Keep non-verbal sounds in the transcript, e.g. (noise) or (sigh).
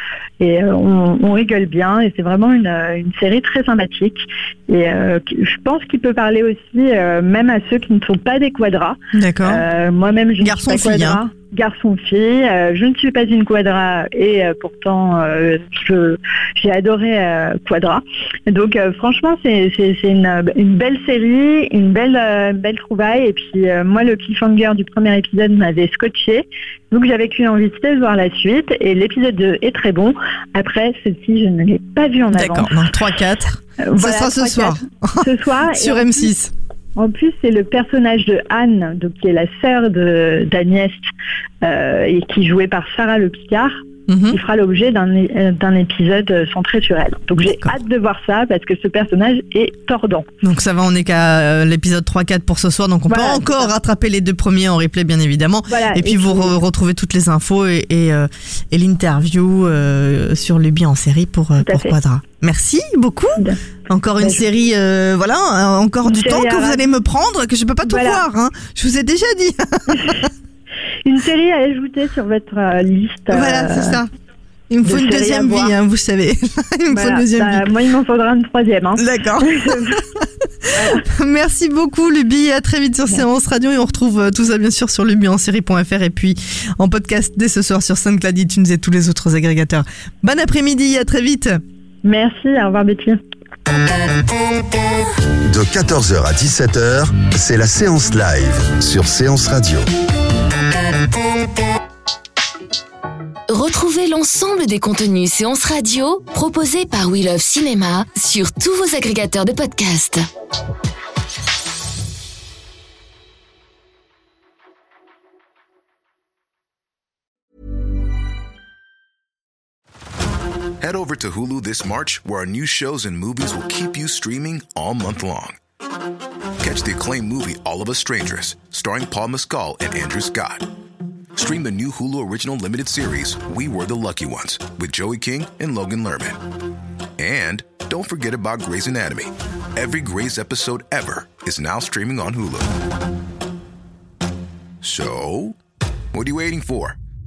et on, on rigole bien et c'est vraiment une, une série très sympathique et je pense qu'il peut parler aussi même à ceux qui ne sont pas des quadras. D'accord. Moi-même, je ne suis pas quadra. Garçon-fille, euh, je ne suis pas une quadra et euh, pourtant euh, j'ai adoré Quadra. Donc franchement, c'est, une, une belle série, une belle, belle trouvaille. Et puis moi, le cliffhanger du premier épisode m'avait scotché. Donc j'avais qu'une envie de voir la suite. Et l'épisode 2 est très bon. Après, celle-ci, je ne l'ai pas vue en D'accord. Donc 3-4. Euh, Ce voilà, sera ce 3-4. soir Ce soir. (laughs) Sur en plus, M6. En plus, c'est le personnage de Anne, donc qui est la sœur d'Agnès euh, et qui est jouée par Sarah Le Picard. Mhm. qui fera l'objet d'un d'un épisode euh, centré sur elle. Donc j'ai hâte de voir ça parce que ce personnage est tordant. Donc ça va, on est qu'à euh, l'épisode 3-4 pour ce soir, donc on Voilà, peut encore rattraper les deux premiers en replay bien évidemment. Voilà. Et puis vous re- retrouvez toutes les infos et, et, euh, et l'interview euh, sur Luby en série pour, euh, pour. Quadra. Merci beaucoup. Encore une série, euh, voilà, euh, encore Une du temps que vous allez me prendre, que je peux pas tout Voilà. voir. Hein. Je vous ai déjà dit. (laughs) Une série à ajouter sur votre euh, liste. voilà, euh, c'est ça. Il me de faut une deuxième vie, hein, vous savez. (laughs) Il me faut une deuxième Bah, moi, il m'en faudra une troisième. Hein. vie. D'accord. (laughs) Merci beaucoup Luby, à très vite sur Séance Radio et on retrouve euh, tout ça bien sûr sur lubyensérie.fr et puis en podcast dès ce soir sur SoundCloud, iTunes et tous les autres agrégateurs. Bon après-midi, à très vite. Merci, au revoir Betty. De 14h à 17h, c'est la séance live sur Séance Radio. Retrouvez l'ensemble des contenus séances radio proposés par We Love Cinéma sur tous vos agrégateurs de podcasts. Head over to Hulu this March, where our new shows and movies will keep you streaming all month long. Catch the acclaimed movie All of Us Strangers, starring Paul Mescal and Andrew Scott. Stream the new Hulu original limited series We Were the Lucky Ones with Joey King and Logan Lerman. And don't forget about Grey's Anatomy. Every Grey's episode ever is now streaming on Hulu. So, what are you waiting for?